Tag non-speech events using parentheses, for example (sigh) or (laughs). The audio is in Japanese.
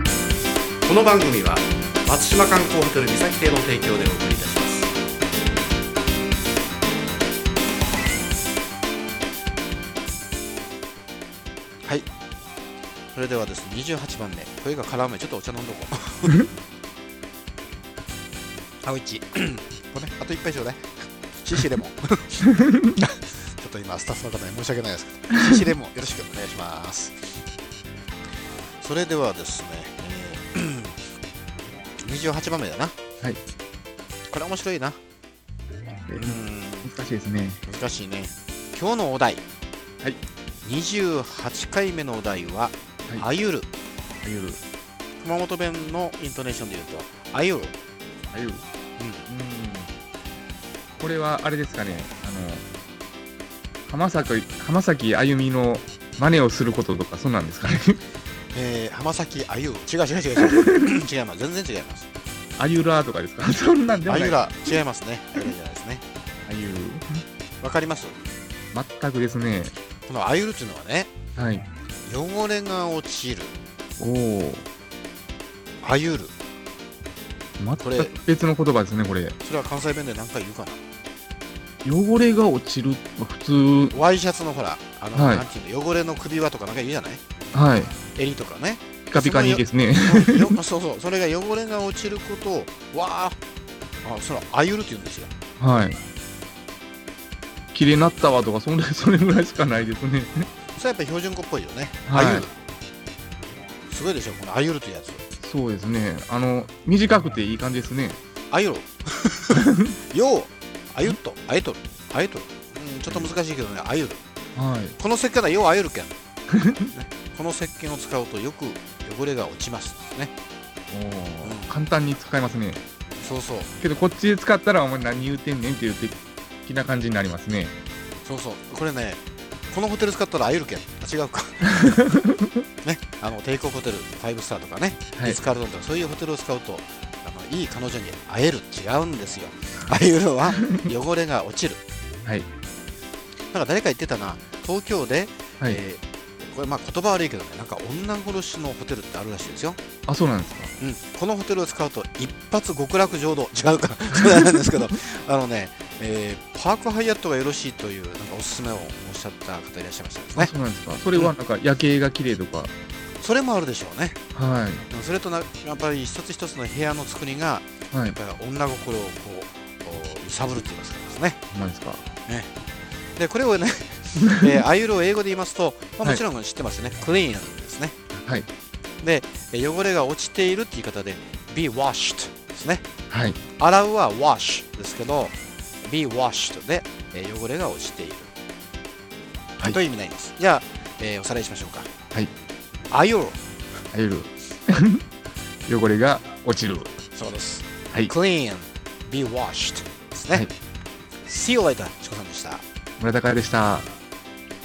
この番組は松島観光ホテル三崎邸の提供でお送りいたしますはいそれではですね28番目声が絡むちょっとお茶飲んどこ (laughs) う青一ごめんあと一杯ちょうだいシシレ (laughs) モンちょっと今スタッフの方に申し訳ないですけどシシレモンよろしくお願いしますそれではですね、えー28番目だなはい、これ面白いなえうーん難しいですね。難しいね今日のお題はい28回目のお題は「はあゆるあゆる、」熊本弁のイントネーションで言うと「あゆるあゆる。うん。これはあれですかね、あの、浜崎、浜崎あゆみの真似をすることとか、そうなんですか (laughs) ね。」えー浜崎あゆ」違う違う違う違 (laughs) う違います全然違いますあゆらーとかですか (laughs) そんなんでもあない。ゆ。ら違いますねあゆらじゃないですねあゆる。わかります全くですね。この「あゆる」っていうのはねはい。汚れが落ちるおお。 「あゆるこれ全く別の言葉ですね、これ。」それは関西弁で何回言うかな汚れが落ちる。普通。ワイシャツのほらあの、はいなんていうの汚れの首輪とかなんか言うじゃないはい。襟とかねピカピカにですね。よそうそうそれが汚れが落ちることをわああそれはあゆるって言うんですよはい。綺麗になったわとか、そんなそれぐらいしかないですね。それはやっぱ標準語っぽいよね、はいあゆるすごいでしょこのあゆるというやつそうですね。あの、短くていい感じですね。あ (laughs) ゆるようあゆっとあゆとるあゆとるうんちょっと難しいけどねあゆるはい。この石鹸だようあゆる (laughs) けん、ねこの石鹸を使うとよく汚れが落ちますねお簡単に使えますね。そうそうけど、こっちで使ったら、お前何言うてんねんっていう的な感じになりますね。そうそうこれねこのホテル使ったらあゆるけんあ違う (laughs) かねあの帝国ホテル5スターとかねはリいス。カルトンとかそういうホテルを使うとあのいい彼女に会える違うんですよ会える (laughs) は汚れが落ちるはい。なんか誰か言ってたな東京で、はい。えーこれまあ言葉悪いけどねなんか女殺しのホテルってあるらしいですよ、あ、そうなんですか。うん、このホテルを使うと一発極楽浄土違うか (laughs) そうなんですけどあのね、えーパークハイアットがよろしいというなんかおすすめをおっしゃった方いらっしゃいましたですあ、ねそうなんですか。それは、なんか、夜景が綺麗とか。それもあるでしょうねはい。でもそれとなやっぱり一つ一つの部屋の作りがはやいっ。ぱり女心をこうお揺さぶるって言いますからですねほんまですか。でこれ (laughs) をね、えー、アイルを英語で言いますと、まあ、はいもちろん知ってますよね、クリーンですねはい。でえー汚れが落ちているって言い方で be washed ですねはい。洗うは wash ですけど be washed で、えー汚れが落ちている、はいという意味になりますじゃあ、えーおさらいしましょうかはいアイルあゆる。 (laughs) 汚れが落ちる。そうです、はい clean be washed ですね、はい See you later チコさんでした村高でした。